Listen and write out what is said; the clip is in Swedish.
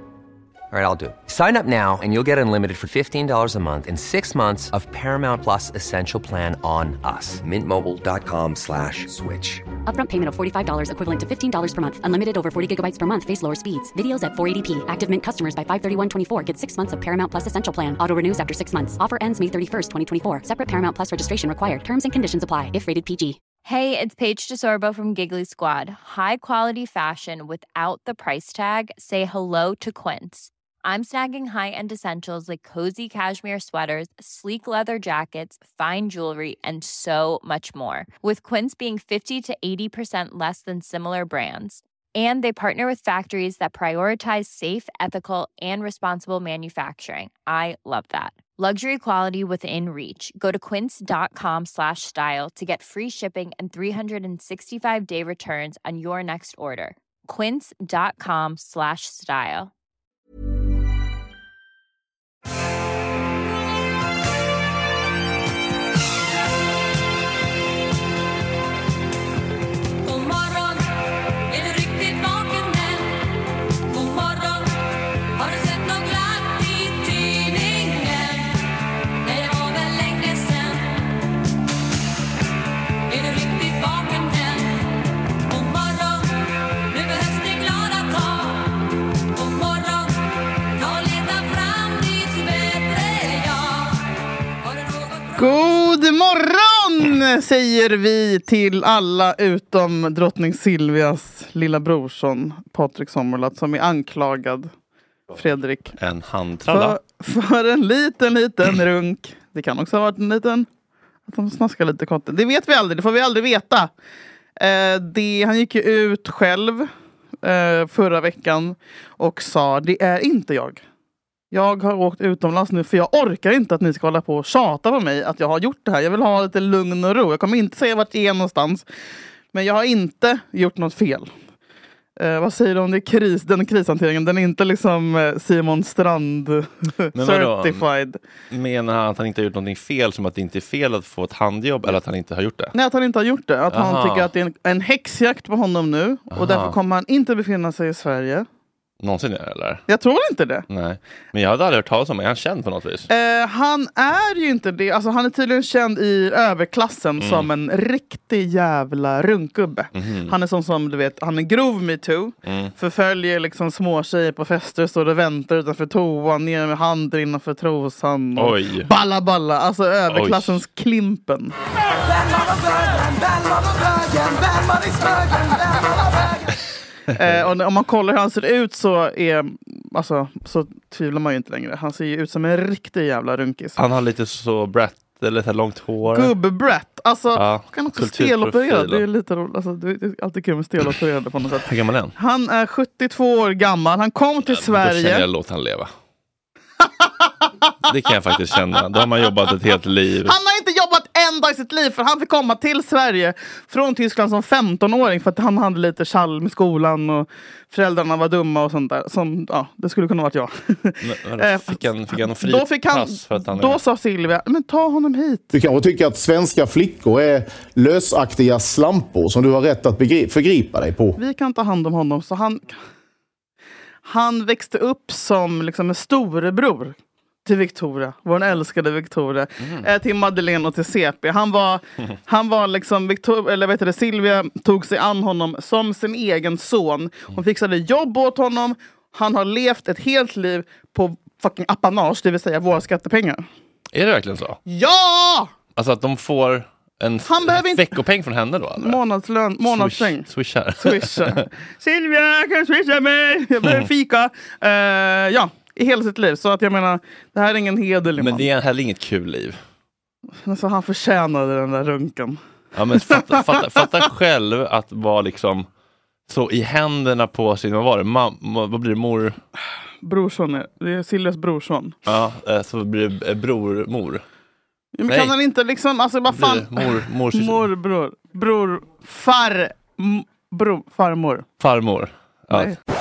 All right, I'll do. it. Sign up now and you'll get unlimited for $15 a month in six months of Paramount Plus Essential Plan on us. Mintmobile.com slash switch. Upfront payment of $45 equivalent to $15 per month. Unlimited over 40 gigabytes per month. Face lower speeds. Videos at 480p. Active Mint customers by 531.24 get six months of Paramount Plus Essential Plan. Auto renews after six months. Offer ends May 31st, 2024. Separate Paramount Plus registration required. Terms and conditions apply if rated PG. Hey, it's Paige DeSorbo from Giggly Squad. High quality fashion without the price tag. Say hello to Quince. I'm snagging high-end essentials like cozy cashmere sweaters, sleek leather jackets, fine jewelry, and so much more. With Quince being 50 to 80% less than similar brands. And they partner with factories that prioritize safe, ethical, and responsible manufacturing. I love that. Luxury quality within reach. Go to quince.com slash style to get free shipping and 365 day returns on your next order. Quince.com slash style. God morgon, är du riktigt vaken än? God morgon, har du sett något glatt i tidningen? Nej, det var väl länge sen. Är du riktigt vaken än? God morgon, nu behövs det glada tag. God morgon, ta och leta fram ditt bättre jag. Har du något bra? God morgon säger vi till alla utom drottning Silvias lilla brorson Patrik Sommerlath som är anklagad, Fredrik, En handtralla. för, för en liten, liten runk. Det kan också ha varit en liten, att de snaskar lite kotten. Det vet vi aldrig, det får vi aldrig veta. Eh, det, han gick ju ut själv eh, förra veckan och sa det är inte jag. Jag har åkt utomlands nu för jag orkar inte att ni ska hålla på och tjata på mig att jag har gjort det här. Jag vill ha lite lugn och ro. Jag kommer inte säga vart jag är någonstans. Men jag har inte gjort något fel. Eh, vad säger du om det kris, den krishanteringen? Den är inte liksom eh, Simon Strand vadå? certified. Menar han att han inte har gjort någonting fel, som att det inte är fel att få ett handjobb eller att han inte har gjort det? Nej, att han inte har gjort det. Att han Aha. tycker att det är en, en häxjakt på honom nu. Och Aha. därför kommer han inte befinna sig i Sverige. Någonsin eller? Jag tror inte det. Nej. Men jag hade aldrig hört talas om honom. Är han känd på något vis? Eh, han är ju inte det. Alltså, han är tydligen känd i överklassen som en riktig jävla runkgubbe. Han är sån som, du vet, han är grov metoo. Förföljer liksom småtjejer på fester, står och väntar utanför toan, ner med handen innanför trosan. Och Oj. Balla balla, alltså överklassens Klimpen. Eh, och om man kollar hur han ser ut så, är, alltså, så tvivlar man ju inte längre. Han ser ju ut som en riktig jävla runkis. Han har lite så brett, eller så här långt hår. Gubb-Brett. Alltså, Ja, han kan också kulturprofilen. steloperera. Det är lite roligt. Alltså, det är alltid kul med stelopererade på något sätt. Hur gammal är han? Han är 72 år gammal. Han kom till Då känner Sverige. jag, låt han leva. Det kan jag faktiskt känna. Då har man jobbat ett helt liv. Han har inte jobbat en dag i sitt liv för han fick komma till Sverige från Tyskland som 15-åring för att han hade lite tjall med skolan och föräldrarna var dumma och sånt där. Som, ja, det skulle kunna varit jag. Men vadå, Eh, Fick han, fick han Då, fick han, fripass för att han... då sa Silvia, men ta honom hit. Du kanske tycker att svenska flickor är lösaktiga slampor som du har rätt att begri- förgripa dig på. Vi kan ta hand om honom. Så han, han växte upp som liksom en storebror till Victoria, vår älskade Victoria, eh, till Madeleine och till CP. Han var, han var liksom, Victor, eller vet du, det, Silvia tog sig an honom som sin egen son. Hon fixade jobb åt honom. Han har levt ett helt liv på fucking apanage, det vill säga våra skattepengar. Är det verkligen så? Ja! Alltså att de får en Han behöver inte- veckopeng från henne då? Eller? Månadslön, månadspeng. Swish- Swishar. swisha. Silvia, kan du swisha mig? Jag behöver fika. Eh, ja, i hela sitt liv. Så att jag menar, det här är ingen hederlig Men man. det är heller inget kul liv. Alltså, han förtjänade den där runken. Ja, men fatta, fatta, fatta själv att vara liksom så i händerna på sin, vad var det, mamma, vad blir det, mor? Brorson är, det är Silvias brorson. Ja, eh, så blir det eh, bror, mor. Ja, Men Nej. kan han inte liksom, alltså vad Blir fan. det mor, mor, Morbror, bror, far, m, bro, farmor. farmor. Ja. Nej.